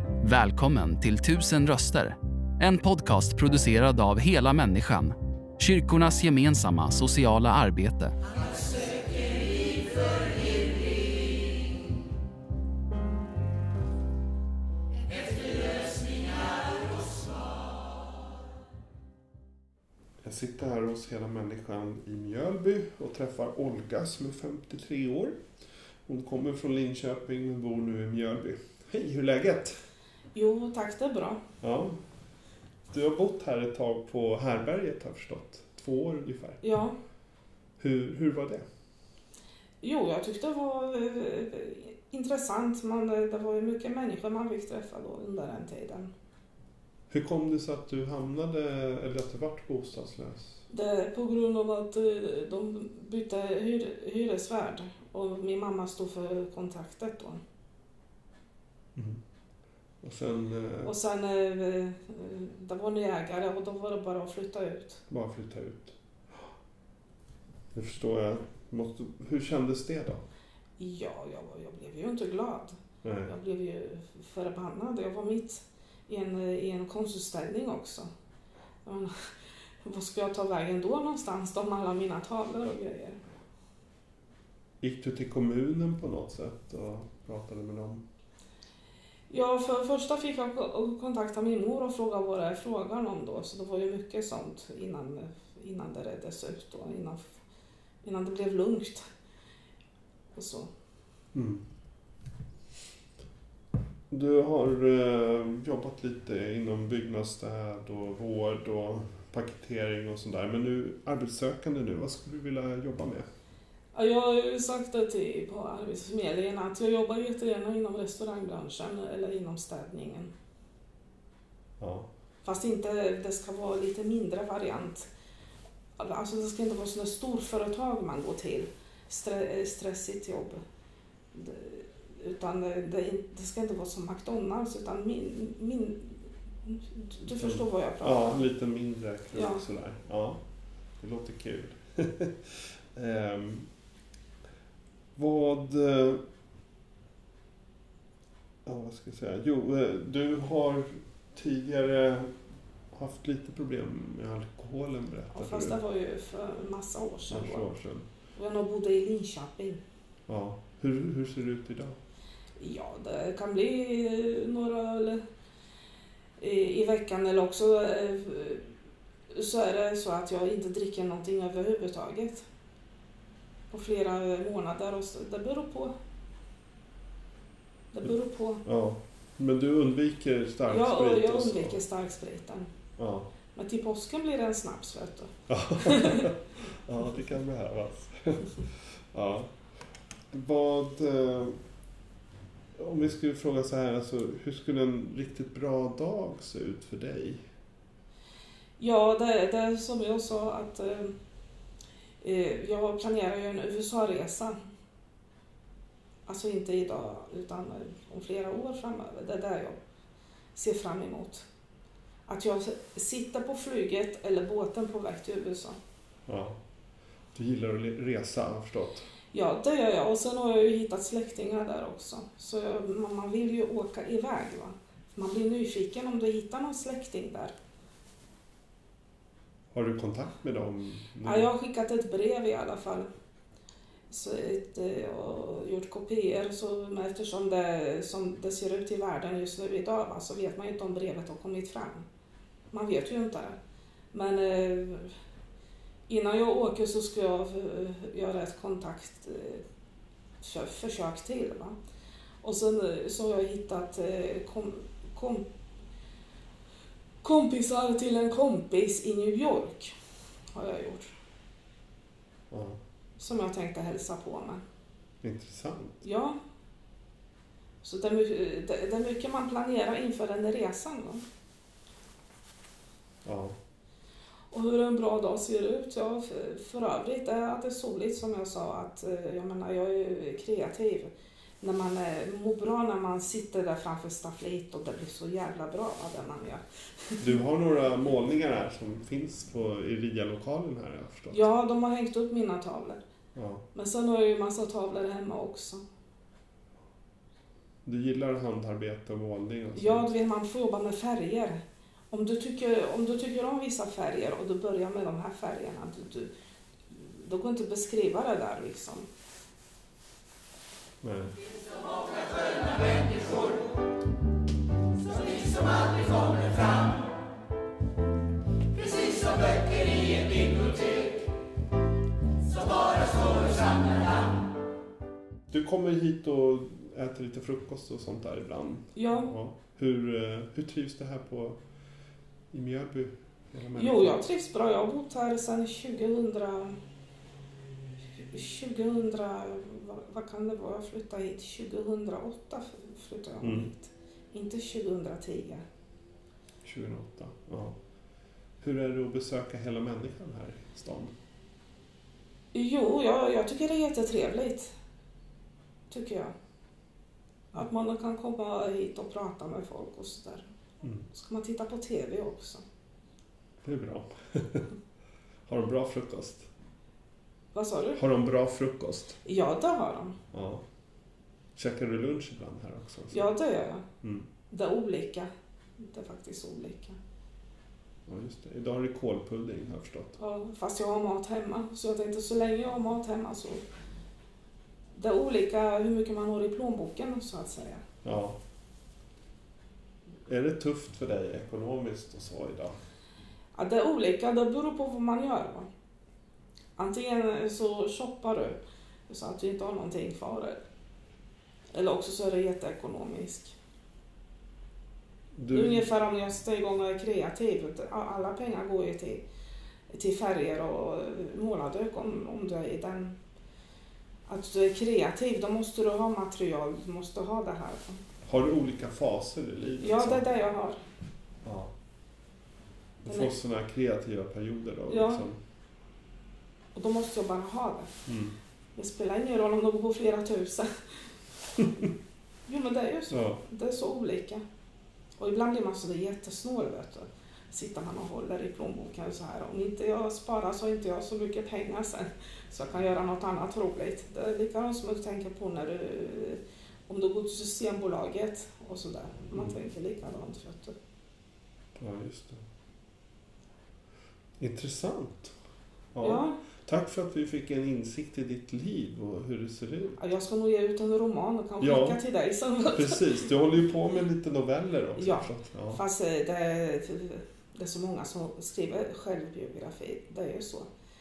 Välkommen till Tusen röster. En podcast producerad av Hela Människan. Kyrkornas gemensamma sociala arbete. Sitter här hos Hela Människan i Mjölby och träffar Olga som är 53 år. Hon kommer från Linköping men bor nu i Mjölby. Hej, hur är läget? Jo, tack det är bra. Ja. Du har bott här ett tag på härberget har jag förstått. Två år ungefär. Ja, Hur, hur var det? jo, jag tyckte det var eh, intressant. Man, eh, det var ju mycket människor man fick träffa då under den tiden. Hur kom det sig att du hamnade, eller att du vart bostadslös? Det är på grund av att eh, de bytte hyr, hyresvärd och min mamma stod för kontraktet då. Och sen eh, Och sen, eh, det var ny ägare och då var det bara att flytta ut. bara flytta ut. Det förstår jag. Måste, hur kändes det då? Ja, jag, jag blev ju inte glad. Nej. Jag blev ju förbannad. Jag var mitt i en, i en konstutställning också. Menar, Vad ska jag ta vägen då någonstans? De alla mina tavlor och grejer. Gick du till kommunen på något sätt och pratade med dem? Ja, för första fick jag ko- kontakta min mor och fråga vad det är frågan om då. Så det var ju mycket sånt innan, innan det reddes ut då. Innan, innan det blev lugnt. Och så. Mm. Du har eh, jobbat lite inom byggnadsstäd och vård och paketering och sådär. Men nu arbetssökande nu, vad skulle du vilja jobba med? Ja, jag har ju sagt det till på Arbetsförmedlingen att jag jobbar jättegärna inom restaurangbranschen eller inom städningen. Ja. Fast inte, det ska vara lite mindre variant. Alltså det ska inte vara sådana storföretag man går till. Stre, stressigt jobb. Utan det, det, ska inte vara som McDonalds utan min, min du Mm. förstår vad jag pratar Ja, om. lite mindre krog Ja. sådär. Ja, det låter kul. Ehm, vad... eh, Ja, vad ska jag säga? Jo, eh, du har tidigare haft lite problem med alkoholen Ja, berättade fast du. det var ju för massa år sedan. Då. år sedan. Jag nog bodde i Linköping. Ja. Hur, hur ser det ut idag? Ja, det kan bli eh, några öl i, i veckan eller också eh, så är det så att jag inte dricker någonting överhuvudtaget på flera månader och så, det beror på. Det beror på. Ja. Men du undviker starksprit? Jag, jag undviker starkspriten. Ja. Men till påsken blir det en snaps vet du. Ja, ja det kan behövas. Ja. Vad... Om vi skulle fråga så här, alltså, hur skulle en riktigt bra dag se ut för dig? Ja, det, det är som jag sa att eh, eh, jag planerar ju en USA-resa. Alltså inte idag, utan om flera år framöver. Det är där jag ser fram emot. Att jag sitter på flyget eller båten på väg till USA. Ja. Du gillar att resa, har jag förstått. Ja, det gör jag. Och sen har jag ju hittat släktingar där också. Så man vill ju åka iväg. Va? Man blir nyfiken om du hittar någon släkting där. Har du kontakt med dem? Ja, jag har skickat ett brev i alla fall. Så ett, eh, och gjort kopior. Så, men eftersom det, som det ser ut i världen just nu idag va, så vet man ju inte om brevet har kommit fram. Man vet ju inte. Men eh, innan jag åker så ska jag eh, göra ett kontakt eh, för, försök till. Va? Och sen eh, så har jag hittat kom, kom, kompisar till en kompis i New York. Har jag gjort. Ja. Som jag tänkte hälsa på med. Intressant. Ja. Så det är mycket man planerar inför den resan. Då. Ja. Och hur en bra dag ser ut? Ja, för, för övrigt är att det är soligt som jag sa. Att, eh, jag menar, jag är ju kreativ. När man mår bra när man sitter där framför stafflit och det blir så jävla bra det man gör. Du har några målningar här som finns på, i RIA-lokalen här, jag förstått. Ja, de har hängt upp mina tavlor. Ja. Men sen har jag ju massa tavlor hemma också. Du gillar handarbete och målning och? Ja, du vet, man får jobba med färger. Om du, tycker, om du tycker om vissa färger och du börjar med de här färgerna, du, du, då går inte att beskriva det där liksom. Nej. Du kommer hit och äter lite frukost och sånt där ibland. Ja, Ja. Hur, eh, hur trivs det här på, i Mjölby? Jo, jag trivs bra. Jag har bott här sedan 2000... 2000... Vad, vad kan det vara? Jag flyttade hit 2008. Flyttade jag Mm. hit. Inte 2010. 2008. Ja. Hur är det att besöka hela människan här i stan? Jo, jag, jag tycker det är jättetrevligt. Tycker jag. Att man kan komma hit och prata med folk och sådär. Mm. Så kan man titta på TV också. Det är bra. har de bra frukost? Vad sa du? Har de bra frukost? Ja, det har de. Ja. Käkar du lunch ibland här också? Ja, det gör jag. Mm. Det är olika. Det är faktiskt olika. Ja, just det. Idag har du kolpudding har jag förstått. Ja, fast jag har mat hemma. Så jag tänkte så länge jag har mat hemma så... Det är olika hur mycket man har i plånboken så att säga. Ja. Är det tufft för dig ekonomiskt och så idag? Ja, det är olika. Det beror på vad man gör. Va? Antingen så shoppar du så att du inte har någonting kvar. Eller också så är det jätteekonomiskt. Du, Ungefär om jag sätter igång och är kreativ. Alla pengar går ju till, till färger och målarduk om, om du är i den... Att du är kreativ, då måste du ha material, du måste ha det här. Har du olika faser i livet? Ja, det är det jag har. Ja. Du får sådana här kreativa perioder då? Ja. Liksom. Och då måste jag bara ha det. Mm. Det spelar ingen roll om det går på flera tusen. jo, men det är ju så. Ja. Det är så olika. Och ibland blir man så där jättesnål, vet du. Sitter man och håller i plånboken så här. Om inte jag sparar så har inte jag så mycket pengar sen. Så jag kan göra något annat roligt. Det är likadant som du tänker på när du... Om du går till Systembolaget och sådär. Man Mm. tänker likadant, vet du. ja, just det. Intressant. Ja. Ja. Tack för att vi fick en insikt i ditt liv och hur det ser ut. ja, jag ska nog ge ut en roman och kan Ja. skicka till dig sen. Precis, du håller ju på med lite noveller också. Ja. att- ja. Fast eh, det är, det är så många som skriver självbiografi. Det är ju så.